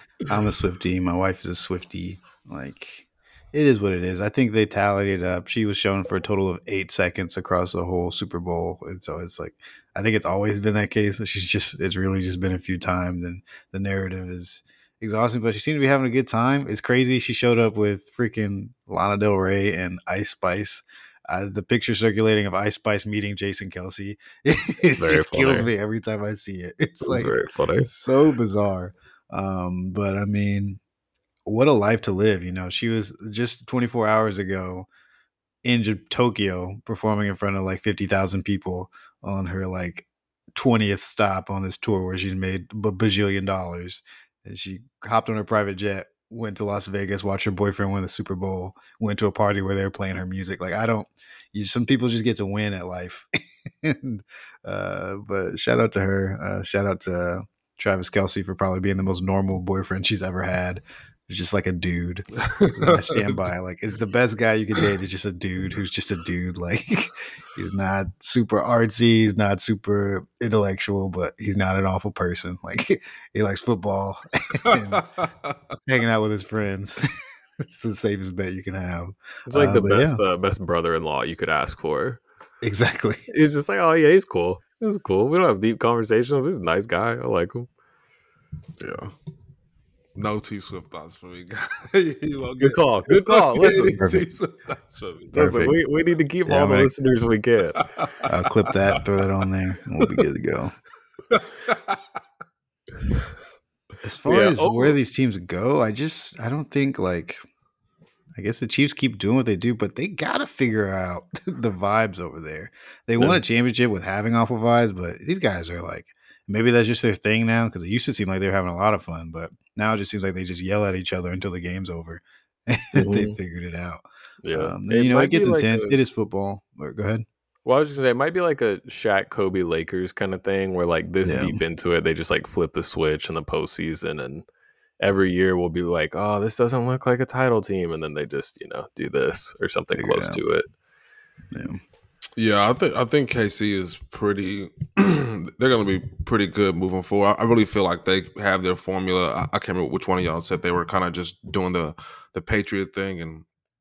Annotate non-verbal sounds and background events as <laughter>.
I'm a Swifty. My wife is a Swifty. Like, it is what it is. I think they tallied it up. She was shown for a total of eight seconds across the whole Super Bowl, and so it's like I think it's always been that case. She's just it's really just been a few times, and the narrative is exhausting. But she seemed to be having a good time. It's crazy. She showed up with freaking Lana Del Rey and Ice Spice. Uh, the picture circulating of Ice Spice meeting Jason Kelce, <laughs> it Very just kills me every time I see it. It's like funny. so bizarre. Um, but I mean, what a life to live. You know, she was just 24 hours ago in Tokyo performing in front of like 50,000 people on her like twentieth stop on this tour where she's made a bajillion dollars, and she hopped on her private jet, went to Las Vegas, watched her boyfriend win the Super Bowl, went to a party where they were playing her music. Like I don't, you, some people just get to win at life. <laughs> and, uh, but shout out to her. Uh, shout out to Travis Kelce for probably being the most normal boyfriend she's ever had. He's just like a dude. I stand by. Like, it's the best guy you could date. Is just a dude who's just a dude. Like, <laughs> he's not super artsy. He's not super intellectual, but he's not an awful person. Like, <laughs> he likes football <laughs> and hanging out with his friends. it's the safest bet you can have. It's like Uh, the but best uh, best brother in law you could ask for. Exactly. He's just like, oh yeah, he's cool. He's cool. We don't have deep conversations. He's a nice guy. I like him. yeah. No T Swift thoughts for me. <laughs> You won't Good call. Good call. you won't get Listen. any Perfect. T-Swift thoughts from me. Listen, we, we need to keep Yeah, all I'm the gonna- listeners we get. <laughs> I'll clip that, throw that on there, and we'll be good to go. <laughs> As far Yeah, as over- where these teams go, I just I don't think like I guess the Chiefs keep doing what they do, but they gotta figure out the vibes over there. They won a championship with having awful vibes, but these guys are like maybe that's just their thing now because it used to seem like they were having a lot of fun, but now it just seems like they just yell at each other until the game's over. And <laughs> they figured it out. Yeah. Um, then, you know, it gets like intense. a- it is football. But go ahead. Well, I was just gonna say it might be like a Shaq Kobe Lakers kind of thing where like this Yeah. deep into it, they just like flip the switch in the postseason and every year we'll be like, Oh, this doesn't look like a title team and then they just, you know, do this or something Figure close out. to it. Yeah. Yeah, I think I think KC is pretty. <clears throat> they're going to be pretty good moving forward. I, really feel like they have their formula. I, I can't remember which one of y'all said they were kind of just doing the the Patriot thing, and